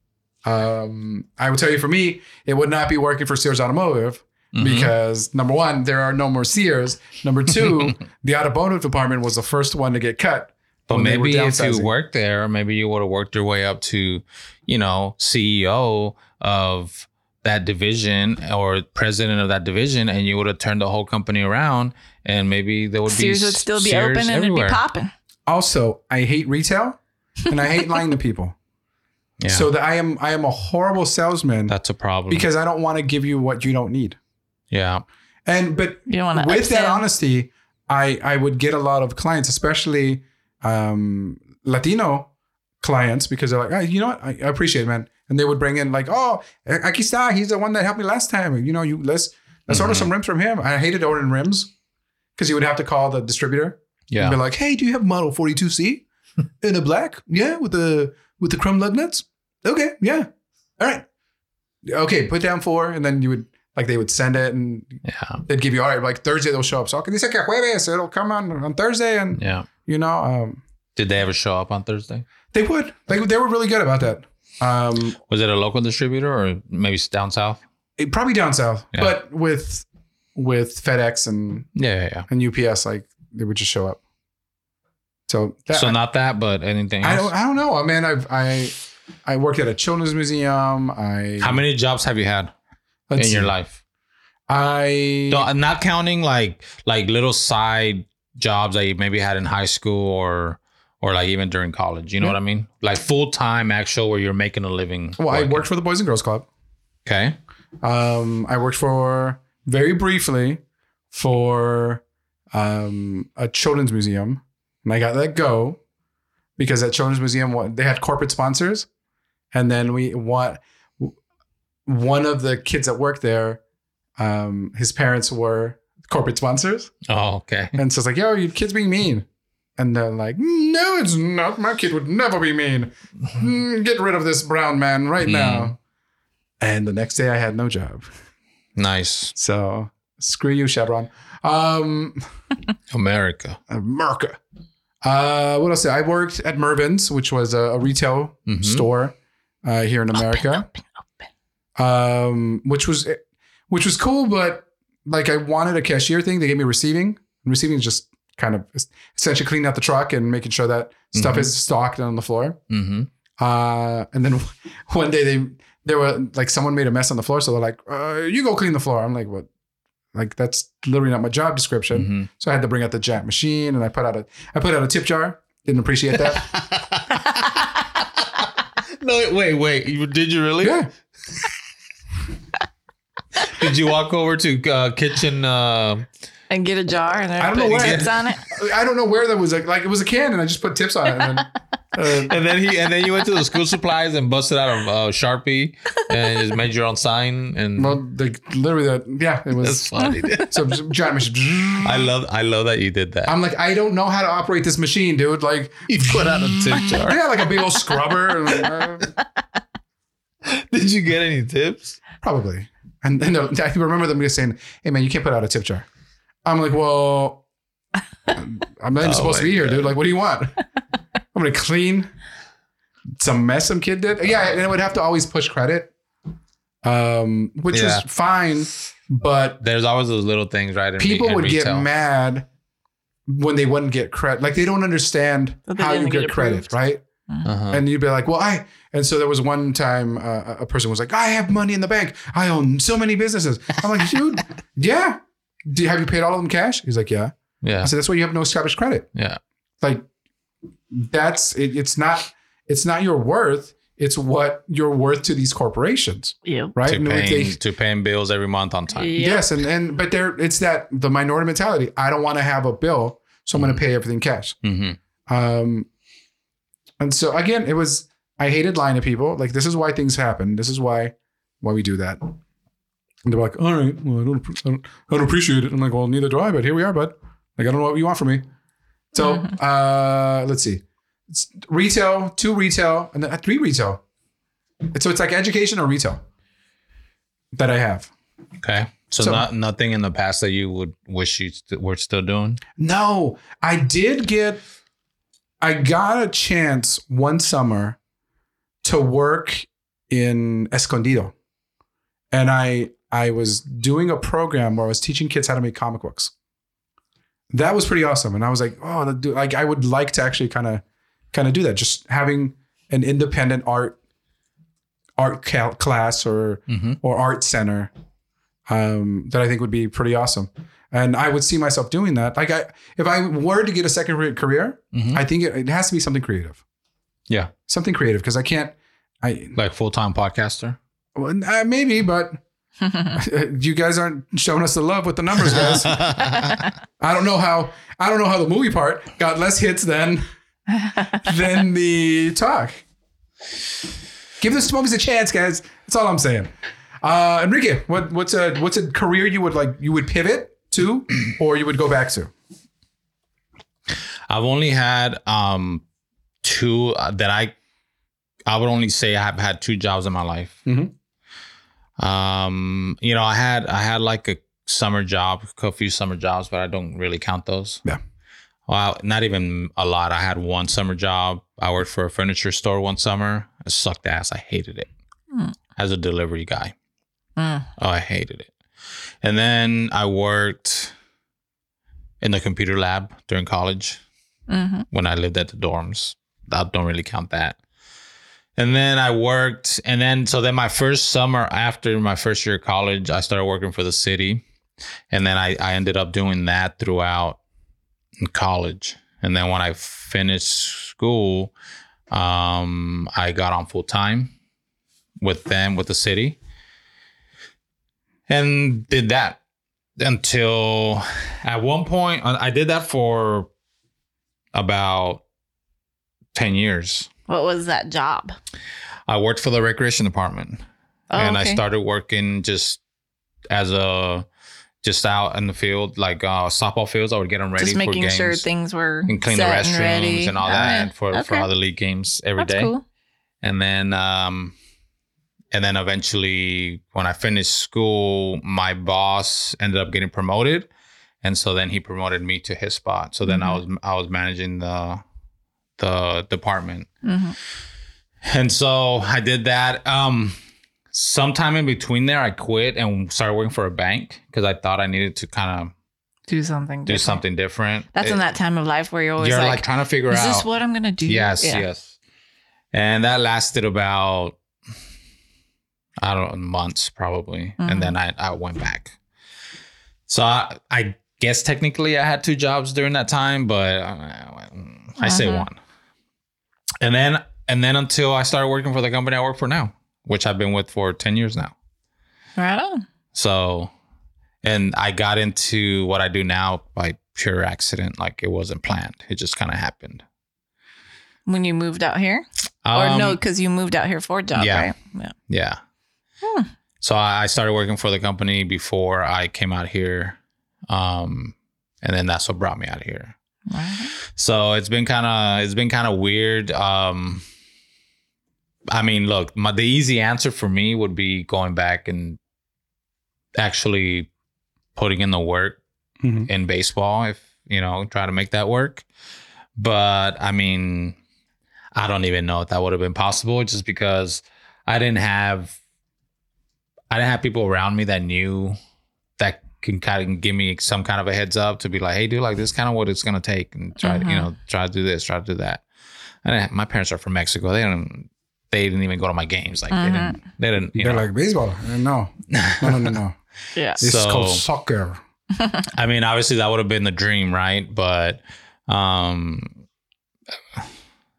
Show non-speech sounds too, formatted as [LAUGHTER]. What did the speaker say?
Um, I would tell you for me, it would not be working for Sears Automotive Mm-hmm. because number one, there are no more Sears. [LAUGHS] Number two, the automotive department was the first one to get cut. But when they were maybe if downsizing. you worked there, maybe you would have worked your way up to, you know, CEO of that division or president of that division, and you would have turned the whole company around, and maybe there would Sears be would still be Sears open and everywhere. it'd be popping. Also, I hate retail and I hate [LAUGHS] lying to people. Yeah, So that I am I am a horrible salesman that's a problem. because I don't want to give you what you don't need. yeah, And but You don't want to with that honesty, I I would get a lot of clients, especially um, Latino clients, because they're like, oh, you know what, I, I appreciate it, man, and they would bring in like, oh, aquí está, he's the one that helped me last time. You know, you let's let's order Mhm. some rims from him. I hated ordering rims because you would have to call the distributor yeah. and be like, hey, do you have model forty two [LAUGHS] C in a black? Yeah, with the with the chrome lug nuts. Okay, yeah, all right, okay, put down four, and then you would like they would send it and yeah, they'd give you all right like Thursday they'll show up. So okay, they said que jueves it'll come on on Thursday, and yeah. you know um, Did they ever show up on Thursday? they would they they were really good about that. Um, Was it a local distributor or maybe s- down south? it, probably down south, Yeah. but with with FedEx and Yeah, yeah. yeah. and UPS like they would just show up. So that, so not that, but anything I else. don't I don't know. I mean I've I I worked at a children's museum. I How many jobs have you had let's in your see. life? I No, I'm not counting like like little side jobs that you maybe had in high school or or like even during college. You know Yeah. what I mean? Like full time actual where you're making a living. well I working. worked for the Boys and Girls Club. Okay. Um, I worked for very briefly for um, a children's museum, and I got let go because that children's museum wa- they had corporate sponsors, and then we want one of the kids that worked there. Um, his parents were corporate sponsors, Oh, okay. and so it's like, "Yo, your kid's being mean," and they're like, "No, it's not. My kid would never be mean. Mm, Get rid of this brown man right Hmm. now." And the next day, I had no job. Nice. So screw you, Chevron. Um, America. America. Uh, what else? I worked at Mervin's, which was a, a retail Mhm. store uh, here in America, Open, open. um, which was which was cool, but like I wanted a cashier thing. They gave me receiving. And receiving is just kind of essentially cleaning out the truck and making sure that stuff Mhm. is stocked and on the floor. Mm-hmm. Uh, and then [LAUGHS] one day they they were like someone made a mess on the floor, so they're like, uh, "You go clean the floor." I'm like, "What?" Like that's literally not my job description. [LAUGHS] hmm So I had to bring out the giant machine, and I put out a I put out a tip jar. Didn't appreciate [LAUGHS] that. no, wait, wait. You, did you really? yeah, Did you walk over to uh, kitchen? Uh, and get a jar and then I don't know put where- tips on it. I don't know where that was. Like, like it was a can, and I just put tips on it. And then, uh, and then he and then you went to the school supplies and busted out a uh, sharpie and just made your own sign and well, the, literally, the, yeah, it that's was [LAUGHS] funny. [LAUGHS] dude. so giant machine. I love I love that you did that. I'm like, I don't know how to operate this machine, dude. Like, [LAUGHS] You put out a [LAUGHS] tip jar. yeah, like a big old scrubber. Uh, Did you get any tips? Probably. And, and I remember them just saying, hey, man, you can't put out a tip jar. I'm like, well, I'm not even Oh supposed to my be here, God. dude. Like, what do you want? I'm going to clean some mess some kid did. Yeah. And it would have to always push credit, um, which Yeah. was fine. But There's always those little things, right? in re- people in would retail. get mad when they wouldn't get credit. Like, they don't understand That they how you didn't get, get credit, approved. right? Uh-huh. and you'd be like, "Well, I." And so there was one time uh, a- a person was like, "I have money in the bank. I own so many businesses." I'm like, "Dude, [LAUGHS] yeah. Do you, have you paid all of them cash?" He's like, "Yeah." I yeah. said, "That's why you have no established credit. Yeah. Like, that's it, it's not it's not your worth. It's what you're worth to these corporations, Ew. right?" To And like paying they- to paying bills every month on time. Yes, and and but there it's that the minority mentality. I don't want to have a bill, so I'm going to pay everything cash. Mm-hmm. Um, and so again, it was I hated lying to people. Like this is why things happen. This is why why we do that. And they're like, all right, well, I don't, I don't, I don't appreciate it. I'm like, well, neither do I. But here we are, bud. Like, I don't know what you want from me. So uh, let's see, it's retail, two retail, and then uh, three retail. And So it's like education or retail that I have. Okay. So, So- not nothing in the past that you would wish you st- were still doing. No, I did get I got a chance one summer to work in Escondido, and I I was doing a program where I was teaching kids how to make comic books. That was pretty awesome, and I was like, oh, that dude, like I would like to actually kind of kind of do that, just having an independent art art cal- class or Mm-hmm. or art center um, that I think would be pretty awesome. And I would see myself doing that. Like I, if I were to get a second re- career, Mhm. I think it, it has to be something creative. Yeah. something creative because I can't. I Like full time [LAUGHS] podcaster. well, uh, maybe, but [LAUGHS] you guys aren't showing us the love with the numbers, guys. I don't know how. I don't know how the movie part got less hits [LAUGHS] than than the talk. Give the smokies a chance, guys. That's all I'm saying. Uh, Enrique, what, what's a what's a career you would like you would pivot [CLEARS THROAT] to, or you would go back to? I've only had um two uh, that I I would only say I have had two jobs in my life. Mhm. Um, you know, I had I had like a summer job, a few summer jobs, but I don't really count those. Yeah. Well, not even a lot. I had one summer job. I worked for a furniture store one summer. I sucked ass. I hated it. Hmm. As a delivery guy. Mm. Oh, I hated it. And then I worked in the computer lab during college Mhm. when I lived at the dorms. I don't really count that. And then I worked, and then so then my first summer after my first year of college, I started working for the city, and then I, I ended up doing that throughout college. And then when I finished school, um, I got on full time with them with the city, and did that until at one point I I did that for about 10 years. What was that job? I worked for the recreation department Oh, and I okay. started working just as a just out in the field, like uh, softball fields. I would get them ready just for making games sure things were and clean the set restrooms ready. and, all that right. for, for Okay. all the league games every day That's cool. and then um and then eventually when i finished school my boss ended up getting promoted and so then he promoted me to his spot so then i Mm-hmm. was i was managing the the department Mhm. and so i did that um sometime in between there i quit and started working for a bank because i thought i needed to kind of Do something. do different. something different That's in It- that time of life where you're always you're like, like, trying to figure "Is out this what I'm gonna do?" Yes, Yeah. yes. And that lasted about I don't know, months probably. Mm-hmm. And then I, I went back. So I, I guess technically I had two jobs during that time, but uh, I, mm, I say Mhm. one. And then and then until I started working for the company I work for now, which I've been with for 10 years now. Right on. So, and I got into what I do now by pure accident. Like it wasn't planned. It just kind of happened. When you moved out here, or Um, no, because you moved out here for a job, yeah. right? Yeah. Yeah. Hmm. So I I started working for the company before I came out here. Um, and then that's what brought me out here. Right. So it's been kind of it's been kind of weird. Um, I mean, look, my, the easy answer for me would be going back and actually putting in the work Mhm. in baseball if you know try to make that work but i mean i don't even know if that would have been possible just because i didn't have i didn't have people around me that knew that can kind of give me some kind of a heads up to be like hey dude like this is kind of what it's going to take and try you know try to do this try to do that I didn't, my parents are from mexico they don't they didn't even go to my games like they didn't Uh-huh. they didn't you They're know. like baseball. Uh, No, no, no, no, no. Yeah. It's So- called soccer. I mean, obviously that would have been the dream, right? But um